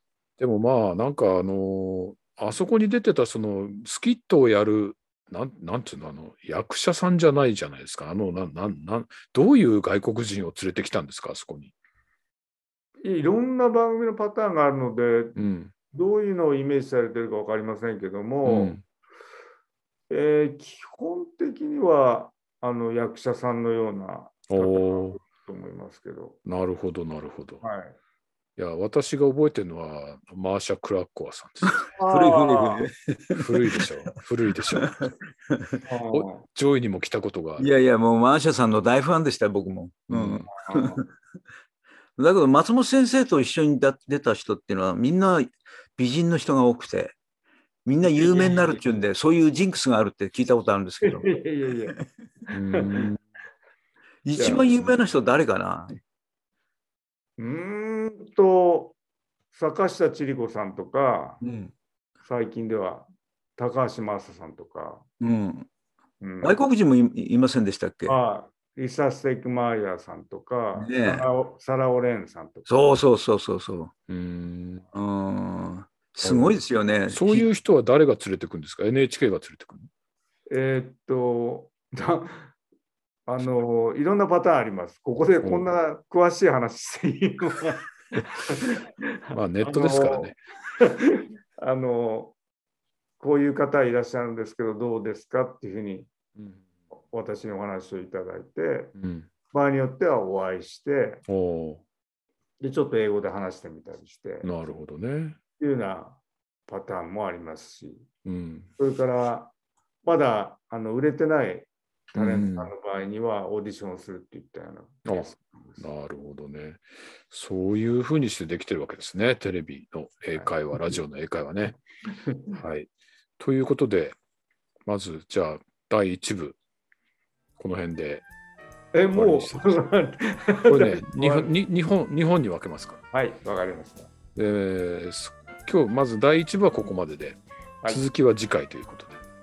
でもまあ、なんかあのーあそこに出てたそのスキットをやる、なんなんていうの、あの、役者さんじゃないじゃないですか。あの、なん、なん、なん、どういう外国人を連れてきたんですか、あそこに。いろんな番組のパターンがあるので、うん。どういうのをイメージされてるか分かりませんけどうも、ん、えー基本的にはあの役者さんのようなおおと思いますけど、ーなるほど、なるほど。はい、いや、私が覚えてるのは、マーシャ・クラッコアさんです。古古いい古いでしょ う。古いでしょう。古い上位にも来たことがあ古い。いる。やいや、もうマーシャさんの大ファンでしたよ、僕も。ううんん、だけど、松本先生と一緒にだ出た人っていうのは、みんな美人の人が多くて、みんな有名になるっていうんで、そういうジンクスがあるって聞いたことあるんです けど い、やいやいや、うん一番有名な人誰かなうーんと、坂下千里子さんとか、うん。最近では高橋真麻さんとか、うん、うん外国人もいいませんでしたっけはいリサ・ステックマイヤーさんとか、ねえサラオサラ・オレーンさんとか、そうそうそうそうそう。うんうんすごいですよね。そういう人は誰が連れてくんですか ?NHK が連れてくるえーっと、 だあのいろんなパターンあります。ここでこんな詳しい話していいのかの まあネットですからね。あのこういう方いらっしゃるんですけどどうですかっていうふうに私にお話をいただいてうん場合によってはお会いしておおでちょっと英語で話してみたりしてーなるほどね。いうようなパターンもありますしうんそれからまだあの売れてないタレントさんの場合にはオーディションをするっていったようなケースもあります、なるほどね。そういうふうにしてできてるわけですね。テレビの英会話、ラジオの英会話 ね。はい。ということで、まずじゃあ第1部、この辺で。えもうわ これね、日本に日本日本に分けますから。はいわかりましたえーす今日まず第1部はここまでで、はい続きは次回ということで、